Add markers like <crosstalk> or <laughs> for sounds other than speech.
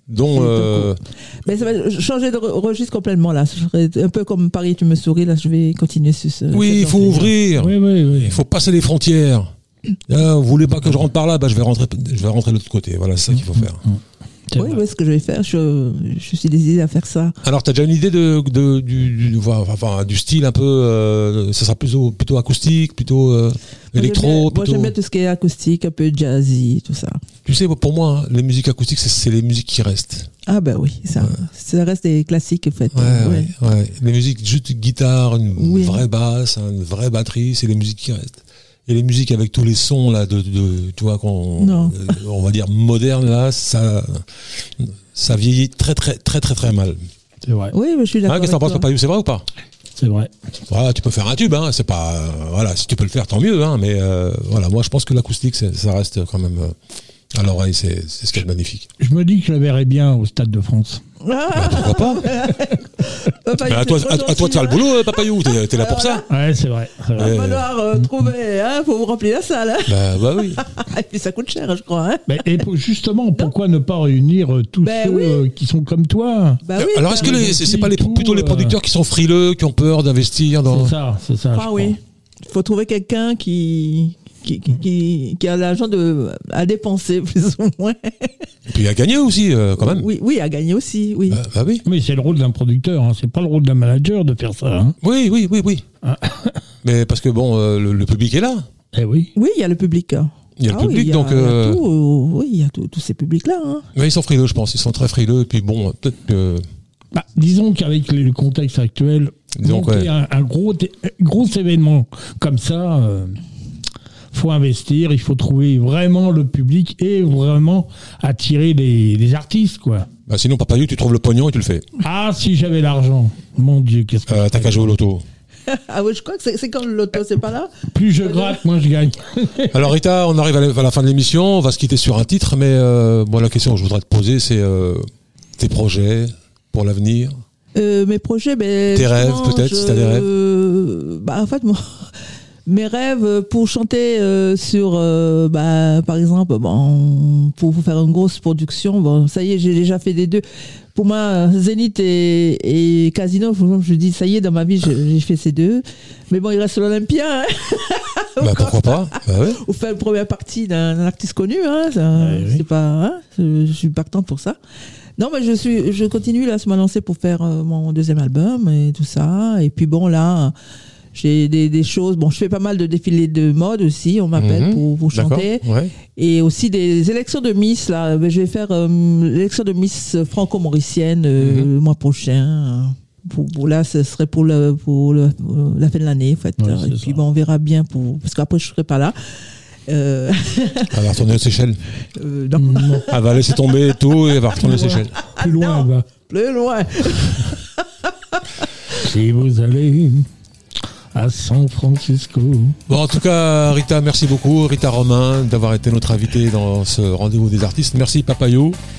Dont. C'est euh, Mais ça va changer de re- registre complètement là. Un peu comme Paris, tu me souris. Là, je vais continuer sur ce. oui, il faut ouvrir. Oui, oui, oui. Il faut passer les frontières. Euh, vous voulez pas que je rentre par là? Bah, je vais rentrer, je vais rentrer de l'autre côté. Voilà, c'est ça qu'il faut faire. Oui, oui, ce que je vais faire, je, je suis décidée à faire ça. Alors, t'as déjà une idée de, de- du, du, enfin, enfin, du style un peu euh, Ça sera plutôt, plutôt acoustique, plutôt euh, Moi, j'aime électro, Moi, plutôt. j'aime bien tout ce qui est acoustique, un peu jazzy, tout ça. Tu sais, pour moi, hein, les musiques acoustiques, c'est- les musiques qui restent. Ah ben oui, ça, ça reste des classiques en fait. Ouais, Ouais. ouais, ouais. Les musiques juste guitare, une Oui. vraie basse, hein, une vraie batterie, c'est les musiques qui restent. Et les musiques avec tous les sons là, de, de tu vois, qu'on, euh, on va dire modernes là, ça, ça vieillit très très très très très mal. C'est vrai. Oui, mais je suis d'accord. Hein, Qu'est-ce que t'en penses. Papayou C'est vrai ou pas? C'est vrai. Voilà, tu peux faire un tube, hein, c'est pas, euh, voilà, si tu peux le faire, tant mieux, hein, mais euh, voilà, moi je pense que l'acoustique, ça reste quand même euh, à l'oreille, c'est, c'est ce qui est magnifique. Je me dis que je la verrais bien au Stade de France. Ah, Pourquoi pas <laughs> Papa, Mais à il toi, à, à toi de faire le gentil, boulot, euh, Papayou, t'es, t'es là pour ça. Ouais, c'est vrai. hein. Il Ouais. va falloir euh, trouver, hein, faut vous remplir la salle. hein. Bah, bah oui. <laughs> Et puis ça coûte cher, je crois. Hein. Mais, et justement, pourquoi ne pas réunir euh, tous Ben ceux oui. euh, qui sont comme toi? Bah oui. Alors, est-ce que bah les- c'est, c'est pas les, tout, plutôt les euh, producteurs qui sont frileux, qui ont peur d'investir dans. C'est ça, c'est ça. je Ah oui. Il faut trouver quelqu'un qui, qui, qui, qui, qui a l'argent de, à dépenser, <laughs> plus ou moins. Et puis à gagner aussi, euh, quand même. Oui, oui, à gagner aussi, oui. Bah, bah oui. Mais c'est le rôle d'un producteur, hein. c'est pas le rôle d'un manager de faire ça. Hein. Oui, oui, oui, oui. Ah. <laughs> Mais parce que bon, euh, le, le public est là. Eh oui. Oui, il y a le public. Il y a le Ah oui, public, il y a- donc. il y a euh, tout, euh, oui, il y a tous ces publics-là. hein. mais ils sont frileux, je pense. Ils sont très frileux. Et puis bon, peut-être que. Bah, disons qu'avec le contexte actuel, Disons monter ouais. un, un gros, gros événement comme ça, euh, faut investir, il faut trouver vraiment le public et vraiment attirer les, les artistes, quoi. Bah, sinon, Papayou, tu trouves le pognon et tu le fais. Ah, si j'avais l'argent, mon Dieu, qu'est-ce que Euh, T'as qu'à jouer au loto. <laughs> Ah oui, je crois que c'est quand le loto, c'est pas là plus je gratte, moins je gagne. <laughs> Alors Rita, on arrive à la, à la fin de l'émission, on va se quitter sur un titre, mais euh, moi la question que je voudrais te poser, c'est euh, tes projets pour l'avenir. Euh, mes projets, ben, Tes rêves, peut-être, si t'as des rêves bah, En fait, moi, mes rêves pour chanter euh, sur, euh, bah, par exemple, bon, pour, pour faire une grosse production, bon, ça y est, j'ai déjà fait des deux. Pour moi, Zénith et, et Casino, je dis, ça y est, dans ma vie, j'ai fait ces deux. Mais bon, il reste l'Olympia. Hein, <laughs> Bah, pourquoi pas bah, ouais. ou faire une première partie d'un artiste connu. Hein, ça, Ouais, oui. pas, hein, je, je suis partante pour ça. Non, mais je suis, je continue là à se me lancer pour faire euh, mon deuxième album et tout ça. Et puis bon, là, j'ai des, des choses. Bon, je fais pas mal de défilés de mode aussi. On m'appelle Mhm. pour, pour chanter. Ouais. Et aussi des élections de Miss. Là, Ben, je vais faire euh, l'élection de Miss franco-mauricienne euh, Mhm. le mois prochain. Pour, pour- là, ce serait pour, le, pour le- euh, la fin de l'année, en fait. Ouais, et puis bon, on verra bien pour parce qu'après je serai pas là. Euh, <laughs> Elle va retourner aux Seychelles. euh, non, Non, Elle va laisser tomber tout et elle va retourner aux Seychelles. plus loin, non. va. plus loin. <laughs> Si vous allez à San Francisco. Bon, en tout cas, Rita, merci beaucoup. Rita Romain, d'avoir été notre invitée dans ce rendez-vous des artistes. Merci, Papayou.